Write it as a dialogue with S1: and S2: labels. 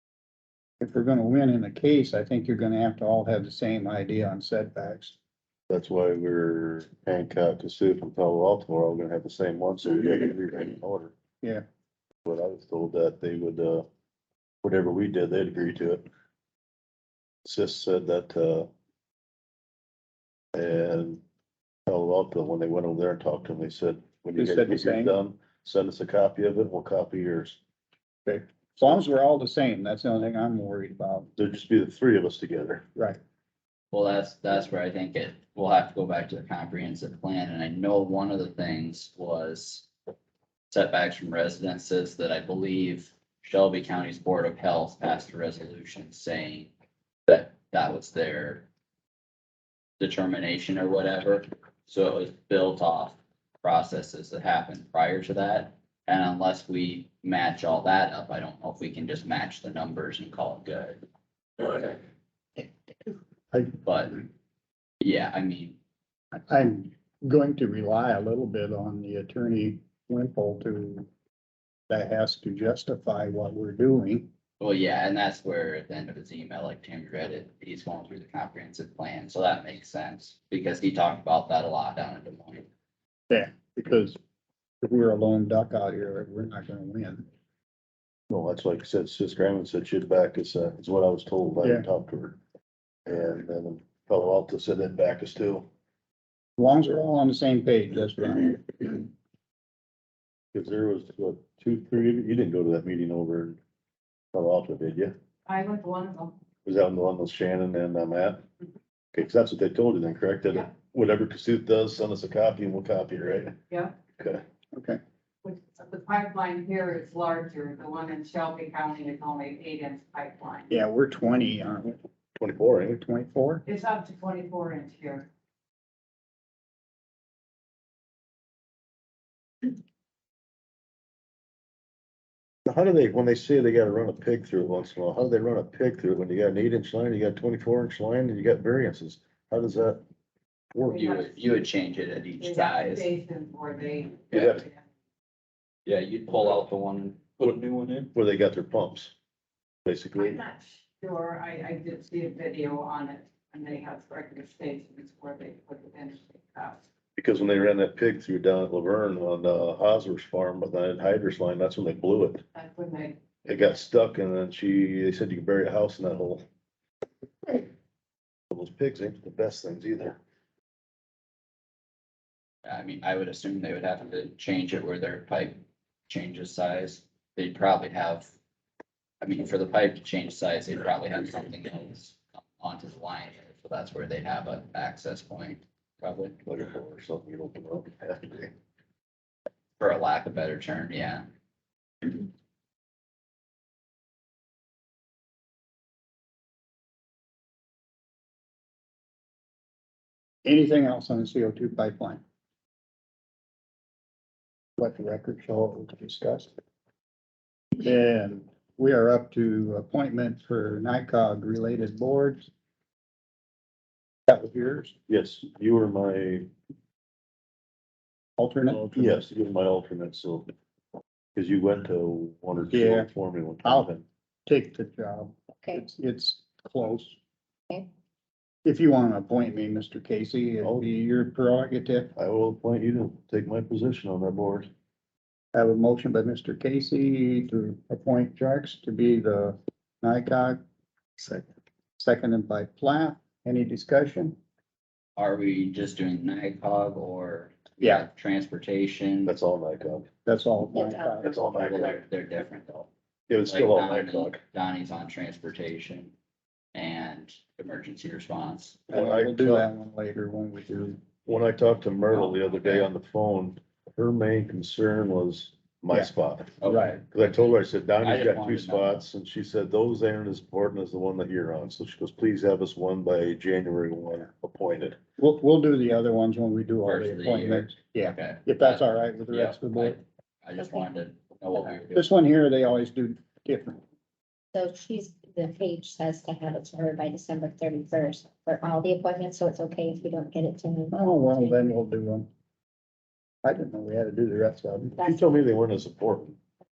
S1: if we're gonna win in the case, I think you're gonna have to all have the same idea on setbacks.
S2: That's why we're Hancock, Cassup and Palo Alto are all gonna have the same one, so we gotta get everything in order.
S1: Yeah.
S2: But I was told that they would, uh, whatever we did, they'd agree to it. Sis said that, uh, and Palo Alto, when they went over there and talked to them, they said, when you
S1: They said
S2: guys
S1: the
S2: get yours
S1: same?
S2: done, send us a copy of it, we'll copy yours.
S1: As long as we're all the same, that's the only thing I'm worried about.
S2: There'd just be the three of us together.
S1: Right.
S3: Well, that's, that's where I think it, we'll have to go back to the comprehensive plan, and I know one of the things was setbacks from residences that I believe Shelby County's Board of Health passed a resolution saying that that was their determination or whatever, so it was built off processes that happened prior to that. And unless we match all that up, I don't know if we can just match the numbers and call it good. But, yeah, I mean,
S1: I'm going to rely a little bit on the attorney Wimple to, that has to justify what we're doing.
S3: well, yeah, and that's where at the end of his email, like Tim read it, he's going through the comprehensive plan, so that makes sense. Because he talked about that a lot down in Des Moines.
S1: Because if we're a lone duck out here, we're not gonna win.
S2: Well, that's like I said, Sis Graham said she'd back us, uh, is what I was told when
S1: Yeah.
S2: I talked to her. And then Palo Alto said they'd back us too,
S1: As long as we're all on the same page, that's what I'm.
S2: cause there was, what, two, three, of you you didn't go to that meeting over in Palo Alto, did you?
S4: I went to one oh, of them.
S2: Was that the one with Shannon and uh, Matt? Okay, cause that's what they told you then, correct? That
S4: Yeah.
S2: whatever Cassuth does, send us a copy and we'll copy it, right?
S4: Yeah.
S2: Okay,
S1: Okay,
S4: Which, the pipeline here is larger, the one in Shelby County is only eight inch pipeline.
S1: yeah, we're twenty, aren't we?
S2: twenty-four, ain't
S1: We're
S2: it?
S1: twenty-four?
S4: It's up to twenty-four inch here.
S2: Now, How do they, when they say they gotta run a pig through it once in a while, how do they run a pig through it when you got an eight inch line, you got twenty-four inch line, and you got variances? How does that work?
S3: You would, you would change it at each
S4: There's
S3: size.
S4: Stations where they.
S2: Yeah.
S3: Yeah, you'd pull out the one, and put a new one in.
S2: where they got their pumps,
S4: I'm
S2: basically.
S4: not sure, I, I did see a video on it, and they have regular stations where they put the bench out.
S2: Because when they ran that pig through down at Laverne on, uh, Hosmer's farm, but then Hydra's line, that's when they blew it.
S4: That's when they,
S2: It got stuck and then she, they said you could bury a house in that hole. Those pigs ain't the best things either.
S3: I mean, I would assume they would have to change it where their pipe changes size. They'd probably have, I mean, for the pipe to change size, they'd probably have something else onto the line. So that's where they'd have an access point, probably,
S2: Like a hole or something, you don't know.
S3: for a lack of better term, yeah.
S1: Anything else on the CO2 pipeline? Let the record show it was discussed. And we are up to appointment for NICOG related boards. That was yours,
S2: Yes, you were my,
S1: alternate?
S2: yes, you were my alternate, so. Cause you went to one or
S1: Yeah.
S2: two for me one
S1: I'll-
S2: time.
S1: Take the job.
S5: Okay,
S1: It's, it's close.
S5: Okay.
S1: If you want to appoint me, Mr. Casey, it'll be your prerogative.
S2: I will appoint you to take my position on that board.
S1: I have a motion by Mr. Casey to appoint Jarks to be the NICOG
S2: Second.
S1: Seconded by Plath. Any discussion?
S3: Are we just doing NICOG or?
S1: Yeah.
S3: Transportation?
S2: That's all I got.
S1: That's all.
S5: That's all.
S2: That's all
S3: Well, They're, they're different though.
S2: It was still
S3: Like
S2: all night
S3: Donnie-
S2: dog.
S3: Donnie's on transportation and emergency response.
S2: When I
S1: We'll do
S2: talk-
S1: that one later when we do.
S2: When I talked to Myrtle the other day on the phone, her main concern was my
S1: Yeah.
S2: spot.
S3: Okay.
S1: Right.
S2: Cause I told her, I said,
S3: I
S2: Donnie's
S3: just
S2: got
S3: wanted
S2: two
S3: to know.
S2: spots, and she said, those aren't as important as the one that you're on. So she goes, please have us one by January one appointed.
S1: We'll, we'll do the other ones when we do all
S3: First
S1: the
S3: of the year.
S1: appointments. Yeah,
S3: Okay.
S1: if that's all right with the
S3: Yeah,
S1: rest of the board.
S3: I I just wanted to know what we were doing.
S1: This one here, they always do different.
S5: so she's, the page says to have it to her by December thirty-first for all the appointments, so it's okay if you don't get it to me.
S1: Oh, well, then we'll do them. I didn't know we had to do the rest of them.
S2: She told me they weren't as important.